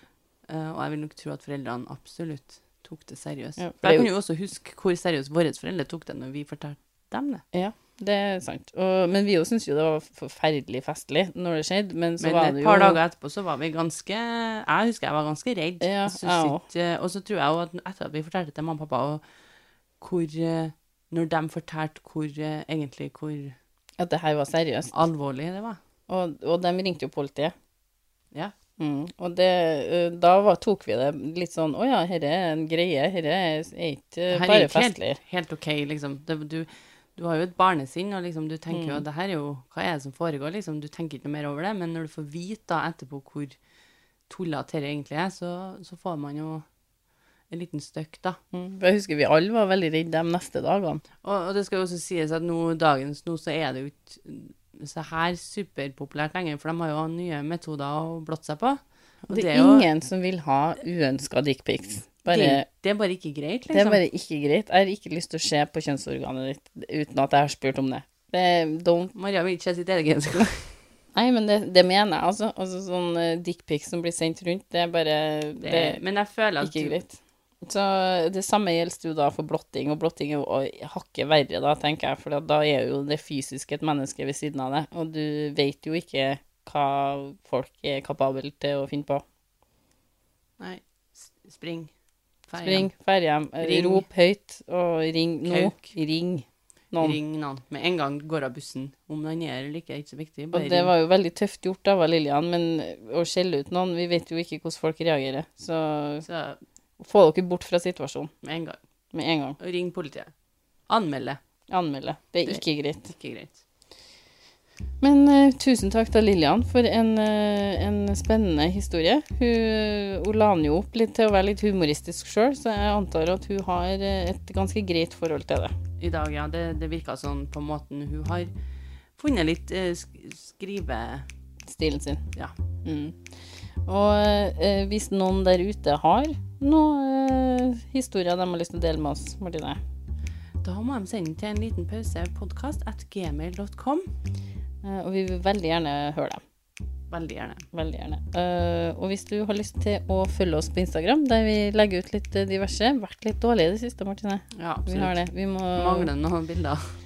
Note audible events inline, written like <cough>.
Eh, og jeg vil nok tro at foreldrene absolutt tok det seriøst. Ja, for For jeg det er kan jo også huske hvor seriøst våre foreldre tok det når vi fortalte dem det. Det er sant. Og, men vi jo syntes jo det var forferdelig festlig når det skjedde, men så Men var et det jo par dager etterpå så var vi ganske Jeg husker jeg var ganske redd. Ja, Jeg synes jeg også. ikke- og så tror jeg også at etter at vi fortalte til mamma og pappa og hvor eh, Når de fortalte hvor eh, egentlig hvor at det her var seriøst. alvorlig det var. Og, og de ringte jo politiet. Ja. Mm. Og det, ø, da var, tok vi det litt sånn Å ja, dette er en greie. Dette er ikke Det ø, her er ikke bare helt, festlig. helt ok, liksom. Det, du, du har jo et barnesinn, og liksom, du tenker jo Mm. at det her er jo Hva er det som foregår, liksom? Du tenker ikke noe mer over det. Men når du får vite da etterpå hvor tullete dette egentlig er, så, så får man jo en liten støkk, da. Mm. For jeg husker vi alle var veldig redde de neste dagene. Og, og det skal jo også sies at nå, dagens nå, så er det jo ikke så her superpopulært lenger, for de har jo nye metoder å blotte seg på. Og Det, er jo- ingen som vil ha uønska dickpics. Bare det, det er bare ikke greit, liksom. Det er bare ikke greit. Jeg har ikke lyst til å se på kjønnsorganet ditt uten at jeg har spurt om det. det don't Maria vil ikke se sitt eget <laughs> gensere. Nei, men det, det mener jeg, altså. altså sånn dickpics som blir sendt rundt, det er bare Det, men jeg føler at Ikke du, greit. Så det samme gjelder jo da for blotting, og blotting er jo å- hakket verre da, tenker jeg, for da- da er jo det fysiske et menneske ved siden av deg, og du vet jo ikke hva folk er kapable til å finne på. Nei, s- spring. Feil. Spring, ferd hjem, eh, Ring. rop høyt, og ring nå. Kauk. Ring noen. Ring noen. Med en gang går av bussen. Om den er eller ikke, er ikke så viktig. Og Bare det ring. var jo veldig tøft gjort av Lillian, men å skjelle ut noen, vi vet jo ikke hvordan folk reagerer, så Så få dere bort fra situasjonen med en gang. med en gang. Og ring politiet. Anmelde. Anmelde. Det er Det- ikke greit. Ikke greit. Men eh, tusen takk til Lillian for en, eh, en spennende historie. Hun, hun la den jo opp litt til å være litt humoristisk sjøl, så jeg antar at hun har eh, et ganske greit forhold til det. I dag, ja. Det, det virka sånn på måten hun har funnet litt eh, sk skrive... Stilen sin. Ja. Mm. Og eh, hvis noen der ute har noen eh, historier de har lyst til å dele med oss, Martine, Da må de sende til en liten pause podcast at gmail.com. eh, og vi vil veldig gjerne høre dem. Veldig gjerne. Veldig gjerne. Eh, og hvis du har lyst til å følge oss på Instagram, der vi legger ut litt eh, diverse, vært litt dårlig i det siste, Martine. Ja, Vi har absolutt. det. Vi må Mangler noen bilder.